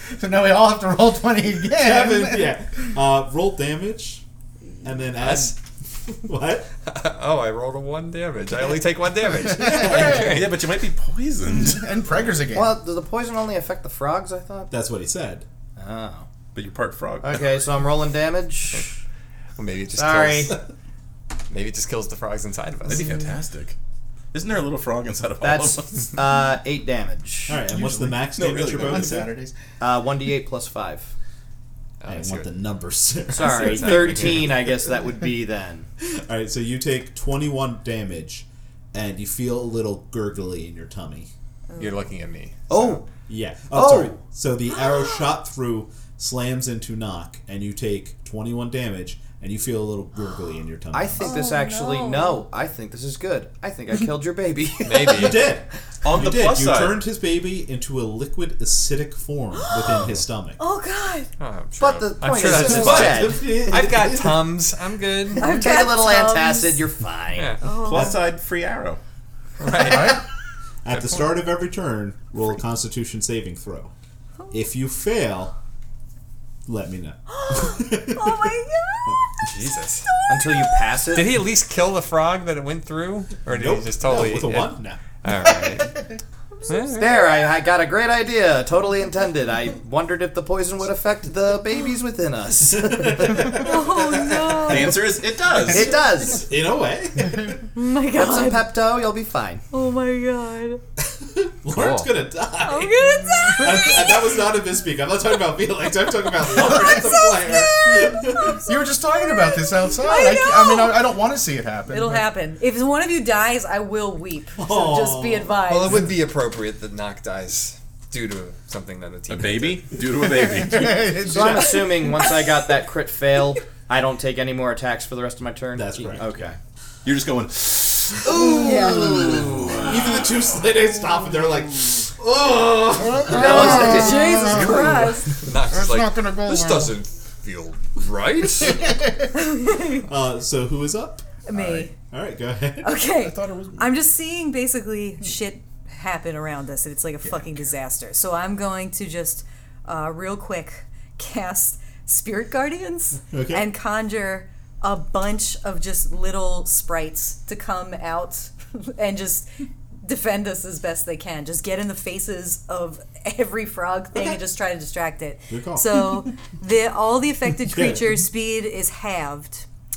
So now we all have to roll 20 again. Seven, yeah. Uh, roll damage, and then add. That's- what? Oh, I rolled a one damage. I only take one damage. yeah, but you might be poisoned. And preggers again. Well, does the poison only affect the frogs? I thought. That's what he said. Oh. But you're part frog. Okay, so I'm rolling damage. Well, maybe it just Sorry. kills. Maybe it just kills the frogs inside of us. That'd be fantastic. Isn't there a little frog inside of all of us? That's uh, eight damage. All right, and what's the max No, damage really, you're no, bonus? at? Saturdays. Uh, 1d8 plus 5. Oh, I let's want hear the it. numbers. Sorry, 13, I guess that would be then. All right, so you take 21 damage, and you feel a little gurgly in your tummy. You're looking at me. Oh, Yeah. Oh! Oh, sorry. So the arrow shot through slams into Knock, and you take 21 damage, and you feel a little gurgly in your tummy. I think this actually, no. no. I think this is good. I think I killed your baby. Maybe. you did. On You the did. plus you side, turned his baby into a liquid acidic form within his stomach. Oh God. Oh, I'm sure But the I'm point sure is, that's it's fine. dead. I've got tums. I'm good. I've Take a got little tums. antacid, you're fine. Yeah. plus side, free arrow. Right. At the start of every turn, roll a Constitution saving throw. If you fail, let me know. Oh my God. Jesus. Until you pass it. Did he at least kill the frog that it went through, or did he just totally? no, with a yeah. one, no. All right. There, I, I got a great idea. Totally intended. I wondered if the poison would affect the babies within us. The answer is it does. It does. In a way, Oh my God. Some Pepto, you'll be fine. oh my God. Lauren's Cool. gonna die. I'm gonna die. And- and that was not a misspeak. I'm not talking about feelings. I'm talking about Lauren the player. You were just talking about this outside. I I, ca- I mean, I, I don't want to see it happen. It'll but- happen. If one of you dies, I will weep. So just be advised. Well, it would be appropriate that Knock dies due to something that a A team. baby? Due to a baby. It's So I'm assuming once I got that crit fail, I don't take any more attacks for the rest of my turn. That's correct. Okay. You're just going, Even the two slid stop, and they're like, "Oh, Jesus Christ. Knox is That's like, not gonna go this well." doesn't feel right. Uh, so who is up? Me. All right, go ahead. Okay. I thought it was me. am just seeing basically shit happen around us, and it's like a fucking disaster. So I'm going to just, uh, real quick, cast Spirit Guardians Okay. and conjure a bunch of just little sprites to come out and just defend us as best they can. Just get in the faces of every frog thing and just try to distract it. Good call. So the all the affected Good. creatures' speed is halved.